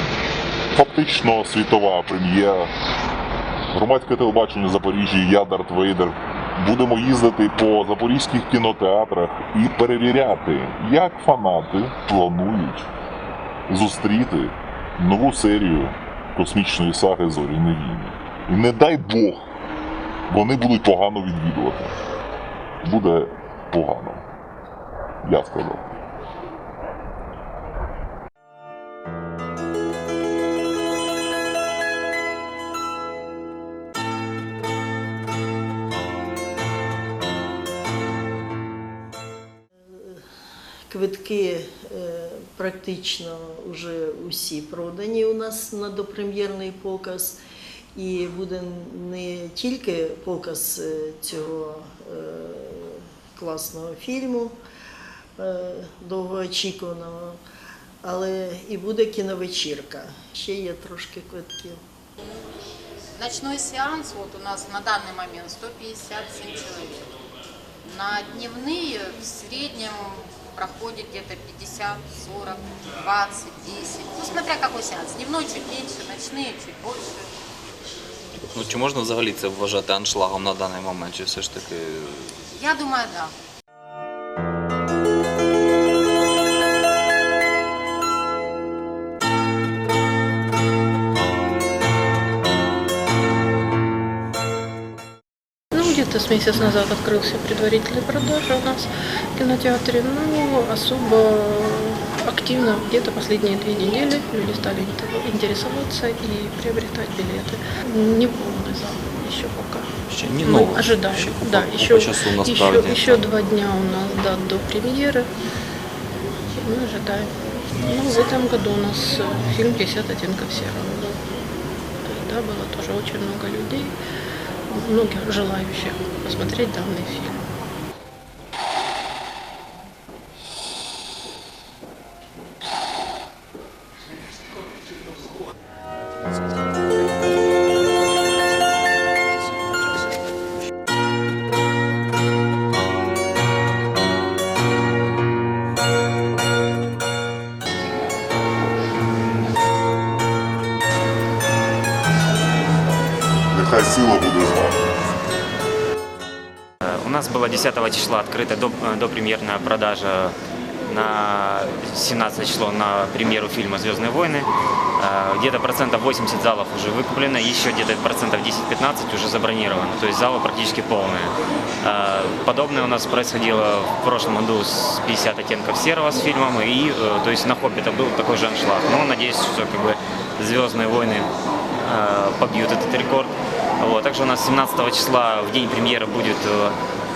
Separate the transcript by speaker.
Speaker 1: фактично світова прем'єра. Громадське телебачення в Запоріжжі, я Вейдер. Будемо їздити по запорізьких кінотеатрах і перевіряти, як фанати планують зустріти нову серію космічної саги Зоряні війни. І не дай Бог, вони будуть погано відвідувати. Буде погано. Я сказав.
Speaker 2: Квитки е, практично вже усі продані у нас на допрем'єрний показ. І буде не тільки показ е, цього е, класного фільму довгоочікуваного, але і буде кіновечірка. Ще є трошки квитків.
Speaker 3: Ночной сеанс вот у нас на данный момент 157 человек. На дневные в среднем проходит где-то 50, 40, 20, 10. Ну, смотря какой сеанс. Дневной чуть меньше, ночные чуть больше.
Speaker 4: Ну чи можна взагалі це вважати аншлагом на даний момент? Чи все ж таки
Speaker 3: Я думаю, да.
Speaker 5: Месяц назад открылся предварительный продажи у нас в кинотеатре. Ну, особо активно где-то последние две недели люди стали интересоваться и приобретать билеты. Не полный зал еще пока.
Speaker 4: ще ні
Speaker 5: Мы
Speaker 4: нового?
Speaker 5: ожидаем.
Speaker 4: Ще купа,
Speaker 5: да, еще,
Speaker 4: часу
Speaker 5: еще,
Speaker 4: насправді.
Speaker 5: еще два дня у нас да, до премьеры. Мы ожидаем. Ну, в этом году у нас э, фильм «50 оттенков серого». Да, было тоже очень много людей, многих желающих посмотреть данный фильм.
Speaker 6: Нас была 10 числа открыта до, допремьерная продажа на 17 число на премьеру фильма «Звездные войны». Э, Где-то процентов 80 залов уже выкуплено, еще где-то процентов 10-15 уже забронировано, то есть залы практически полные. Э, Подобное у нас происходило в прошлом году с 50 оттенков серого с фильмом, и э, то есть на «Хоббита» был такой же аншлаг. Но надеюсь, что как бы «Звездные войны» э, побьют этот рекорд. Вот. Также у нас 17 числа в день премьеры будет э,